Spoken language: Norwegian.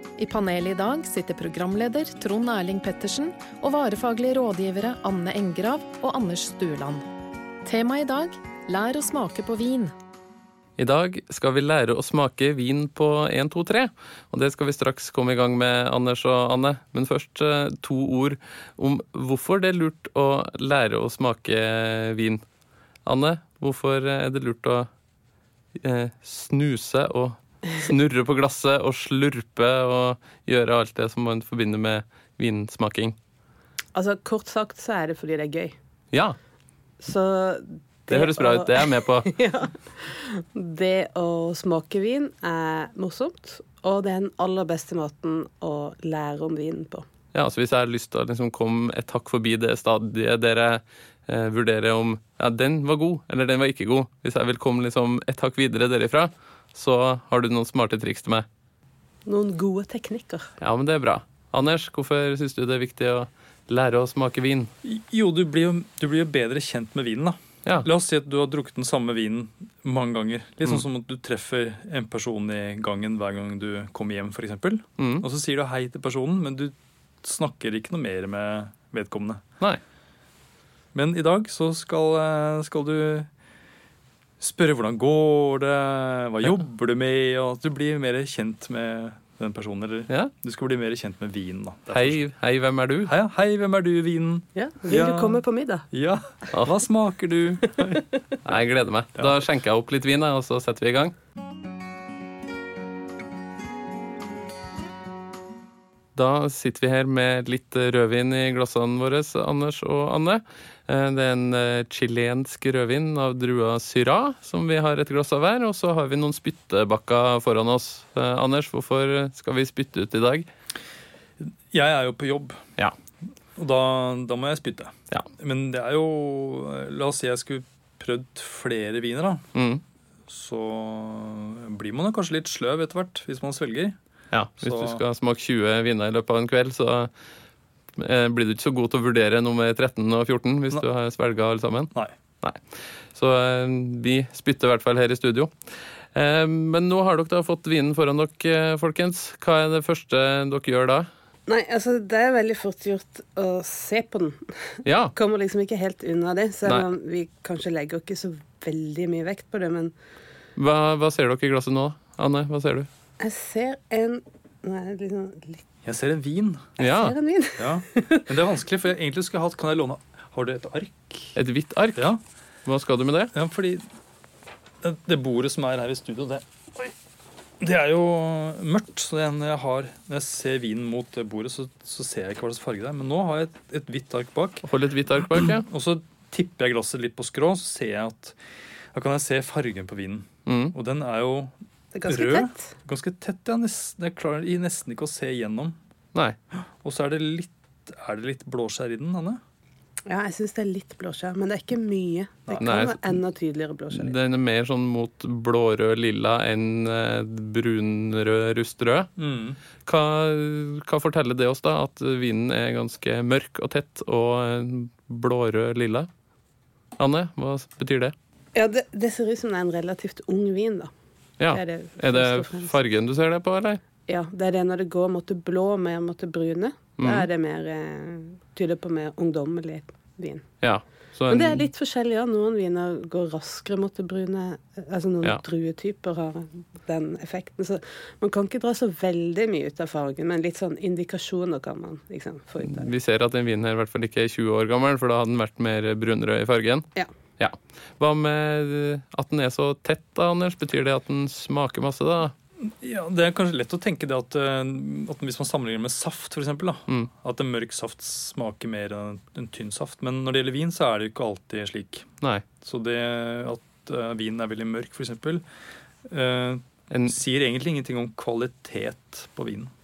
I panelet i dag sitter programleder Trond Erling Pettersen og varefaglige rådgivere Anne Engrav og Anders Stueland. Temaet i dag lær å smake på vin. I dag skal vi lære å smake vin på 1, 2, 3. Og det skal vi straks komme i gang med, Anders og Anne. Men først eh, to ord om hvorfor det er lurt å lære å smake vin. Anne, hvorfor er det lurt å eh, snuse og snurre på glasset og slurpe og gjøre alt det som man forbinder med vinsmaking? Altså, Kort sagt så er det fordi det er gøy. Ja, Så det høres bra ut. Det Å, er jeg med på. det å smake vin er morsomt, og det er den aller beste måten å lære om vinen på. Ja, så Hvis jeg har lyst til å liksom komme et hakk forbi det stadiet der jeg eh, vurderer om ja, den var god eller den var ikke god, hvis jeg vil komme liksom et hakk videre derifra, så har du noen smarte triks til meg. Noen gode teknikker. Ja, men det er bra. Anders, hvorfor syns du det er viktig å lære å smake vin? Jo, du blir jo, du blir jo bedre kjent med vinen, da. Ja, La oss si at du har drukket den samme vinen mange ganger. Litt Mm. sånn som at du treffer en person i gangen hver gang du kommer hjem, f.eks. mm, Og så sier du hei til personen, men du snakker ikke noe mer med vedkommende. Nei. Men i dag så skal, eh, skal du spørre hvordan går det, hva Ja. jobber du med, og at du blir mer kjent med den personen. Eller ja. du skal bli mer kjent med vinen, da. Derfor- Hei, hei, hvem er du? Hei, ja. hei, hvem er du, vinen? Ja, Vil Ja. du komme på middag? Ja, Åh. hva smaker du? Jeg gleder meg. Da skjenker jeg opp litt vin, jeg, og så setter vi i gang. Da sitter vi her med litt rødvin i glassene våre, Anders og Anne. Eh, Det er en eh, chilensk rødvin av drua Syrah, som vi har et glass av hver. Og så har vi noen spyttebakker foran oss. Eh, Anders, hvorfor skal vi spytte ut i dag? Jeg er jo på jobb. Ja. Og da, da må jeg spytte. Ja. Men det er jo La oss si jeg skulle prøvd flere viner, da. Mm. Så blir man jo kanskje litt sløv etter hvert, hvis man svelger. Ja, hvis Så- du skal smake 20 viner i løpet av en kveld, så eh, blir du ikke så god til å vurdere nummer 13 og 14 hvis Nei. du har svelga alle sammen. Nei. Så eh, vi spytter i hvert fall her i studio. Eh, Men nå har dere da fått vinen foran dere, eh, folkens. Hva er det første dere gjør da? Nei, altså, det er veldig fort gjort å se på den. Ja, Kommer liksom ikke helt unna det, Nei. selv om vi kanskje legger ikke så veldig mye vekt på det, men hva, hva ser dere i glasset nå? Anne, hva ser du? jeg ser en Nei, liksom litt Jeg ser en vin. Ja, ser en vin. Ja. Men det er vanskelig, for jeg egentlig skulle jeg hatt Kan jeg låne Har du et ark? et hvitt ark. Ja, Hva skal du med det? ja fordi det, det bordet som er her i studio, det Oi. det er jo mørkt, så det, når, jeg har, når jeg ser vinen mot det bordet, så, så ser jeg ikke hva slags farge det er. Men nå har jeg et, et hvitt ark bak, Hold et hvitt ark bak, ja. Og så tipper jeg glasset litt på skrå, så ser jeg at da kan jeg se fargen på vinen. Mm. Og den er jo Det er ganske Rød? tett. ganske tett. Ja, nesten, jeg klarer i nesten ikke å se igjennom. Nei. Og så er det litt, er det litt blåskjær i den, Anne. Ja, jeg syns det er litt blåskjær, men det er ikke mye. Det kan Nei, være enda tydeligere blåskjær. i. Den er mer sånn mot blårød-lilla enn eh, brunrød, rustrød. Mm. Hva, hva forteller det oss, da? At vinen er ganske mørk og tett og eh, blårød-lilla? Anne, hva betyr det? Ja, det, det ser ut som det er en relativt ung vin, da. Ja, Det er det, Er det først og fremst. fargen du ser det på, eller? Ja, det er det når det går mot det blå mer mot det brune. Da Mhm. er det mer eh, tyder på mer ungdommelig vin. Ja. Så Men det en- er litt forskjellig. Ja. Noen viner går raskere mot det brune. Altså noen Ja. druetyper har den effekten. Så man kan ikke dra så veldig mye ut av fargen, men litt sånn indikasjoner kan man liksom få ut av det. Vi ser at den vinen her i hvert fall ikke er 20 år gammel, for da hadde den vært mer brunrød i fargen. Ja. ja. Hva med eh, at den er så tett, da, Anders? Betyr det at den smaker masse, da? Ja, det er kanskje lett å tenke det at, eh, at hvis man sammenligner med saft, for eksempel, da, Mm. at en mørk saft smaker mer enn en tynn saft. Men når det gjelder vin, så er det jo ikke alltid slik. Nei. Så det at eh, vinen er veldig mørk, for eksempel, eh, En, sier egentlig ingenting om kvalitet på vinen.